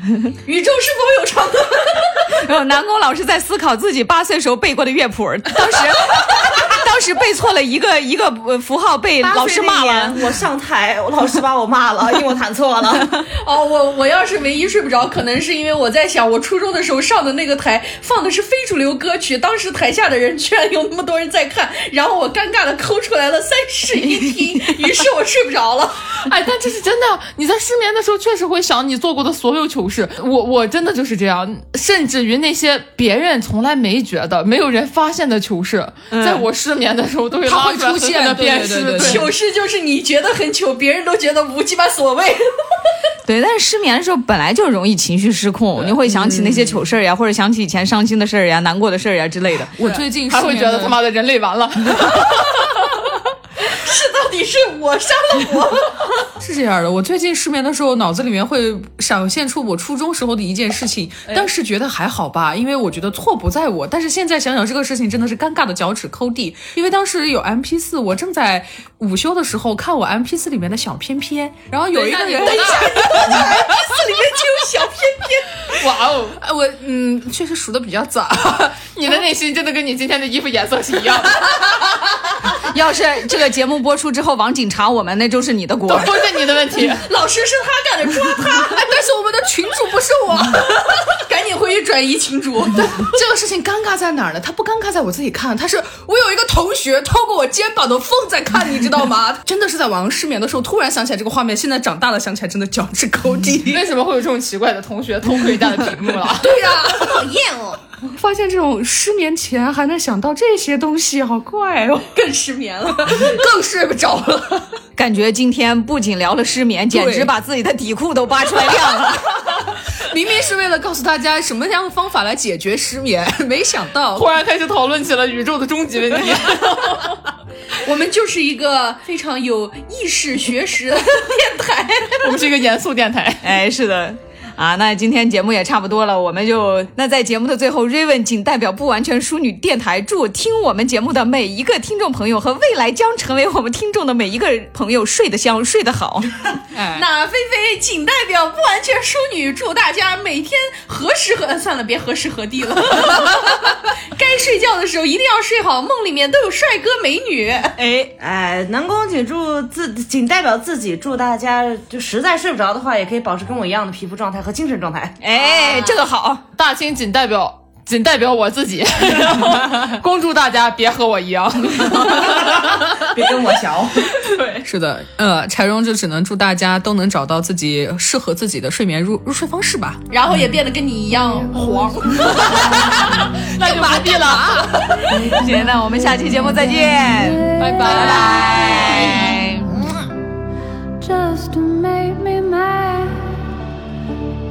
宇宙是否有长短？然后南宫老师在思考自己八岁时候背过的乐谱，当时 当时背错了一个一个呃符号，被老师骂了。，我上台，我老师把我骂了，因为我弹错 了。哦，我我要是唯一睡不着，可能是因为我在想，我初中的时候上的那个台放的是非主流歌曲，当时台下的人居然有那么多人在看，然后我尴尬的抠出来了三室一厅，于是我睡不着了。哎，但这是真的，你在失眠的时候确实会想你做过的所有糗事。我我真的就是这样，甚至于那些别人从来没觉得、没有人发现的糗事，在我失眠的时候都会嗯它拉会出来出狠现狠的对鞭对尸。对对对糗事就是你觉得很糗，别人都觉得无鸡巴所谓。对，但是失眠的时候本来就容易情绪失控，你会想起那些糗事儿呀，或者想起以前伤心的事儿呀、难过的事儿呀之类的。我最近还失会眠觉得的他妈的人 类完了，这到底是我伤了我？是这样的，我最近失眠的时候，脑子里面会闪现出我初中时候的一件事情，当时觉得还好吧，因为我觉得错不在我，但是现在想想这个事情真的是尴尬的脚趾抠地，因为当时有 M P 四，我正在午休的时候看我 M P 四里面的小片片，然后有一个人，这里面就有小片片。哇哦！哎我嗯，确实数的比较早， 你的内心真的跟你今天的衣服颜色是一 样的，要是这个节目播出之后，王警察我们，那就是你的都锅。都是你的问 题。老师是他干的，抓他！ 哎但是我们的群主不是我，赶紧回去转移群主。这个事情尴尬在哪儿呢？它不尴尬在我自己看，它是我有一个同学透过我肩膀的缝在看，你知道吗？ 真的是在晚上失眠的时候突然想起来这个画面，现在长大了想起来真的脚趾抠地。为什么会有这种奇怪的同学偷窥大的屏幕了？对呀、讨厌哦，发现这种失眠前还能想到这些东西，好怪哦， 更失眠了。更睡不着了。 感觉今天不仅聊了失眠，简直把自己的底裤都扒出来晾了。明明是为了告诉大家什么样的方法来解决失眠， 没想到忽然开始讨论起了宇宙的终极问题。我们就是一个非常有意识学识的电台。我们是一个严肃电台，哎，是的。啊，那今天节目也差不多了，我们就那在节目的最后，Raven 仅代表不完全淑女电台，祝听我们节目的每一个听众朋友和未来将成为我们听众的每一个朋友睡得香，睡得好。那菲菲仅代表不完全淑女，祝大家每天何时何……算了，别何时何地了。 该睡觉的时候一定要睡好，梦里面都有帅哥美女。 哎，哎，南宫仅祝自仅代表自己，祝大家就实在睡不着的话，也可以保持跟我一样的皮肤状态和精神状态。哎，这 个好，大清仅代表。仅代表我自己，然后恭祝大家别和我 一样。别跟我学。是的，呃，柴荣就只能祝大家都能找到自己适合自己的睡眠入入睡方式吧。然后也变得跟你一样黄。那就麻痹了，行，那我们下期节目再见，拜拜。拜拜。 just to make me mad.